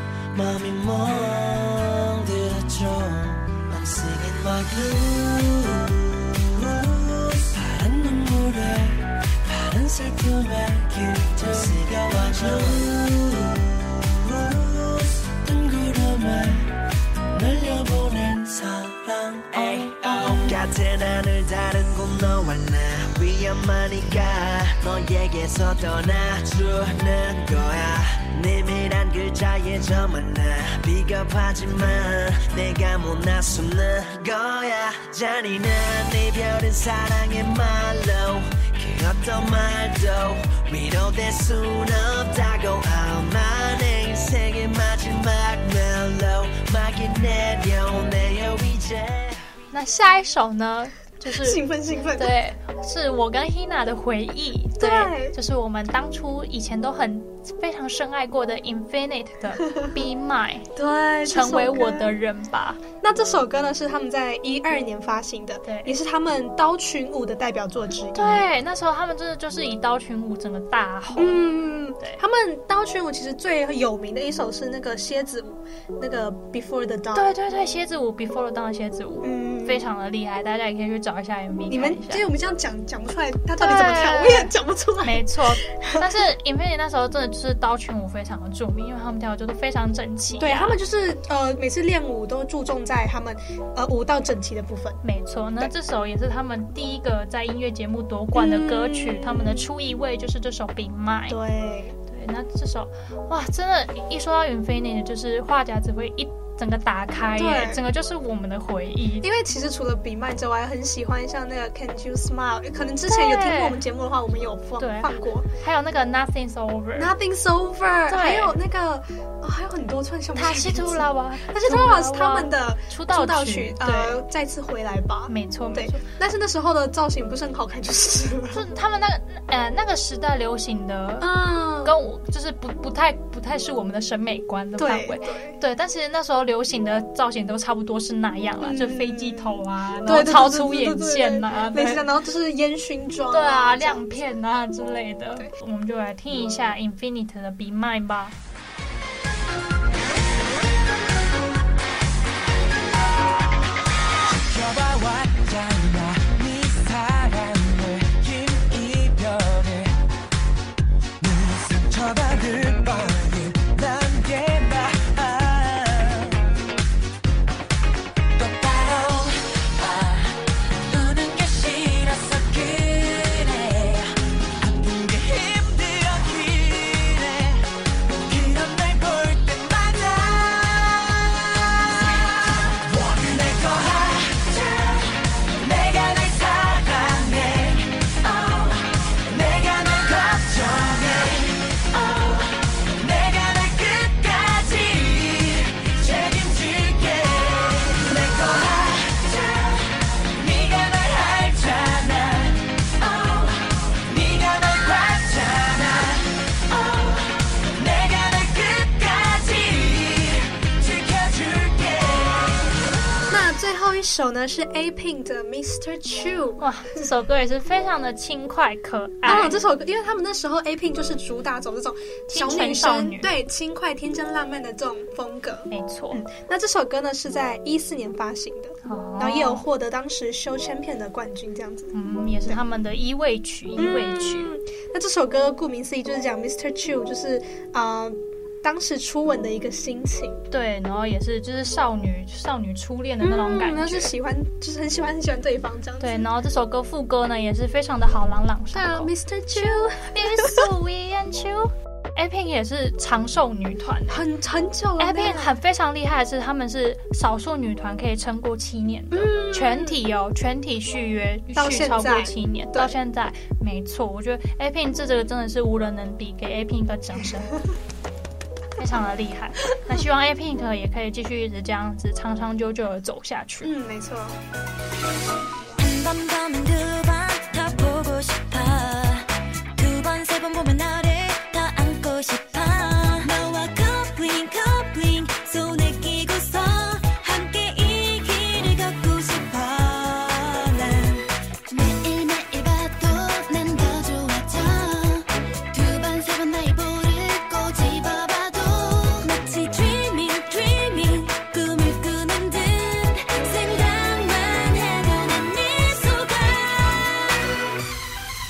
마음이 멍들었죠 I'm singing my blues 파란 눈물에 파란 슬픔에 길들 지겨워져 뜬 구름에 oh. 날려보낸 사랑 같은 하늘 다른 곳 너와 나 위에 오랜만이니까 너에게서 떠나주는 거야 내밀한 글자에 저만 나 비겁하지만 내가 못 나서는 거야 잔인한 이별은 사랑의 말로 그 어떤 말도 위로될 순 없다고 알만의 인생의 마지막 멜로 막이 내려오네요 이제 那下一首呢，就是兴奋兴奋，对，是我跟 Hina 的回忆。对，对就是我们当初以前都很非常深爱过的 Infinite 的 Be Mine， 对，成为我的。的人吧。那这首歌呢，是他们在一二年发行的，对也是他们刀群舞的代表作之一。对，那时候他们真的就是以刀群舞整个大红。嗯，对他们刀群舞其实最有名的一首是那个蝎子舞，那个 Before the Dawn。对，对对，蝎子舞 Before the Dawn 的蝎子舞、嗯，非。常的厉害，大家也可以去找一下 MV 你看们一下就是。我们这样讲讲不出来，他到底怎么跳，我也讲不出来。没错，但是 Infinite 那时候真的就是刀群舞非常的著名，因为他们跳的就是非常整齐、对他们就是呃，每次练舞都注重在他们呃舞蹈整齐的部分。没错，那对这首也是他们第一个在音乐节目夺冠的歌曲，嗯他们的出一位就是这首《Be Mine》。对，对，那这首哇，真的，一说到云飞呢，就是话匣子会一整个打开耶，对整个就是我们的回忆。因为其实除了 Be Mine 之外，很喜欢像那个 Can You Smile，可能之前有听对过我们节目的话，我们有放对放过。还有那个 Nothing's Over， Nothing's over，对还有那个、哦，还有很多串项目。塔西图拉瓦，他是 t o r a 是他们的出道曲曲，对呃，再次回来吧。没错没对错，，但是那时候的造型不是很好看，就是了。 就是他们那个呃那个时代流行的。嗯，跟我就是不不太不太是我们的审美观的范对围，对对，但其实那时候流行的造型都差不多是那样啦，嗯就飞机头啊，然后对，超出眼线呐，类对似的，然后就是烟熏妆，对啊，这样亮片啊之类的。我们就来听一下 Infinite 的 Be Mine 吧。 지켜봐왔잖아 네 사랑을 긴 이별을 무슨 처받을 바를 남겨봐 똑바로 봐 우는 게 싫어서 그래 아픈 게 힘들어 그래 그런 날 볼 때마다 내거 하자 내가 날 사랑해 oh. 내가 날 걱정해 oh. 내가 날 끝까지 책임질게 내거 하자 네가 날 알잖아 oh. 네가 날 봤잖아 oh. 내가 날 끝까지 지켜줄게 那最后一首呢是 A Pink 的 Mr. Chu。哇，这首歌也是非常的轻快可当爱然，。这首歌，因为他们那时候 A Pink 就是主打走这种小清纯女少生女对轻快、天真、浪漫的这种风格。没错，那这首歌呢是在一四年发行的，哦然后也有获得当时 Show Champion 的冠军，这样子。嗯，也是他们的一位曲，一位曲。嗯那这首歌顾名思义就是讲 Mr. Chu，就是啊、呃当时初吻的一个心情，对，然后也是就是少女少女初恋的那种感嗯那是。觉喜欢，就是很喜欢很喜欢对方这样子。对，然后这首歌副歌呢也是非常的好朗朗对上啊口。 ，Mr. Chu It's we and you。A Pink 也是长寿女团。很很久了呢 A Pink 很非常厉害的是，他们是少数女团可以撑过七年的，全体哦，全体续约嗯到续现超在过七年，对到现在没错，我觉得 A Pink 这这个真的是无人能比，给 A Pink 一个掌声。非常的厉害，那希望 A Pink 也可以继续一直这样子长长久久的走下去。嗯，没错。 한 번 두 번 더 보고 싶어 두 번 세 번 보면 너를 더 안고 싶어 너와 커플링 커플링 손에 끼고서 함께 이 길을 걷고 싶어 난 매일매일 봐도 난 더 좋아져 두 번 세 번 나의 볼을 꼬집어봐도 마치 dreaming dreaming 꿈을 꾸는 듯 생각만 해도 난 네 속아